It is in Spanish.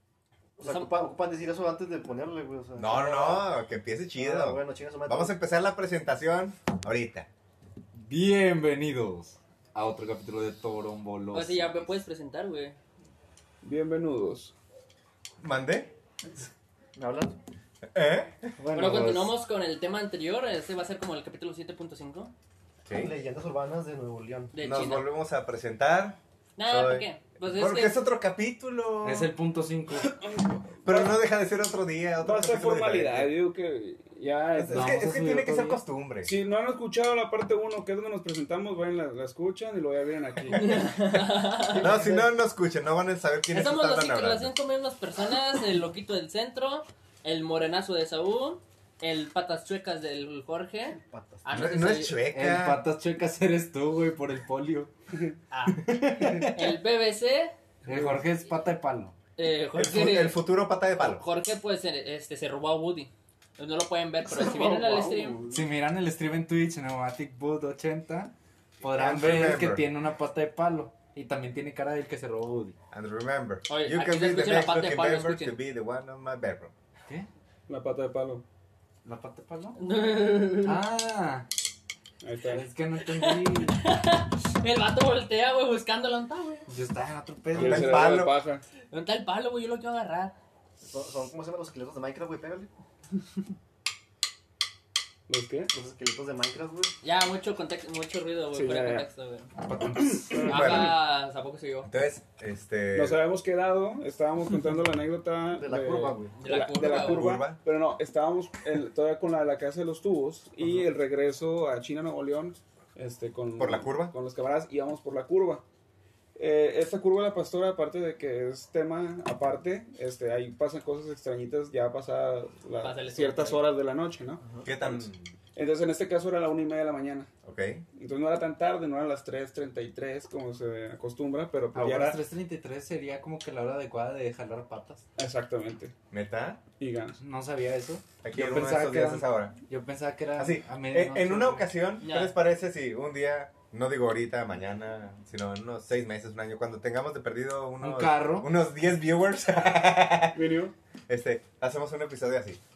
O sea, ocupan, ocupan decir eso antes de ponerle, güey. o sea. No, no, no, que empiece Ah, chido. bueno, chinga su madre. Vamos a empezar la presentación ahorita. Bienvenidos a otro capítulo de Torombolos. O sea, Pues ya me puedes presentar, güey. Bienvenidos. ¿Mandé? ¿Me hablas? ¿Eh? Bueno, pues, continuamos con el tema anterior. Este va a ser como el capítulo 7.5 Sí. Leyendas urbanas de Nuevo León. de Nos China. volvemos a presentar. Nada, Soy- ¿por qué? Pues es Porque que es otro capítulo. Es el punto 5. Pero no deja de ser otro día. Otro Va a ser capítulo formalidad, diferente. digo que ya. Es, es Vamos que, a es que subir tiene otro que ser día. costumbre. Si no han escuchado la parte 1, que es donde nos presentamos, vayan, la, la escuchan y lo ya vienen aquí. No, si no, no escuchan, no van a saber quiénes estamos están los cinco, las hablando. cinco mismas personas: el loquito del centro, el morenazo de Saúl, el patas chuecas del Jorge. Patas. Ah, No, ese no soy- es El chueca. patas chuecas eres tú, güey, por el polio. ah. El BBC, El Eh, Jorge es pata de palo. eh, El, fu- Jorge, el futuro pata de palo. Jorge, pues eh, este, se robó a Woody. Pues No lo pueden ver, pero si vienen al stream. Si miran el stream en Twitch, Neumatic Boot 80, podrán And ver remember. que tiene una pata de palo. Y también tiene cara del que se robó Woody. And remember, Oye, you aquí can se be the escucha la next pata de looking palo, member to escuchen. be the one on my bedroom. ¿Qué? La pata de palo. ¿La pata de palo? ah, Ahí está. es que no entendí. El vato voltea, güey, buscándolo. ¿Dónde está, güey? Yo estaba en otro Y pedo. el El cerebro de palo. paja. ¿Dónde está el palo, güey? Yo lo quiero agarrar. Son, son como se llaman los esqueletos de Minecraft, güey, pégale. ¿Los qué? Los esqueletos de Minecraft, güey. Ya, mucho contexto, mucho ruido, güey, Sí, fuera de ya, ya. contexto, güey. Bueno, Ajá, tampoco se yo. Entonces, este. Nos habíamos quedado, estábamos contando la anécdota De la curva, güey. De la curva, de la güey. curva, Curva. pero no, estábamos el- todavía con la de la casa de los tubos y el regreso a China, Nuevo León, este, con, ¿Por la curva? con los camaradas íbamos por la curva. Eh, esta curva de la pastora, aparte de que es tema aparte, este, ahí pasan cosas extrañitas ya pasadas la- Pasa el ciertas tiempo. horas de la noche, ¿no? ¿Qué tan.? Mm. Entonces en este caso era la una y media de la mañana. Ok. Entonces no era tan tarde, no eran las 3.33 como se acostumbra, pero pues, ya Ahora era- 3.33 sería como que la hora adecuada de jalar patas. Exactamente. ¿Meta? Y ganas. No sabía eso. Aquí Yo en uno de pensaba estos que días era- es ahora. Yo pensaba que era Así, a en- medianoche, en una güey. ocasión, Ya. ¿qué les parece si un día, no digo ahorita, mañana, sino en unos seis meses, un año, cuando tengamos de perdido unos, Un carro. unos 10 viewers, Ah. ¿Vinió? este, hacemos un episodio así,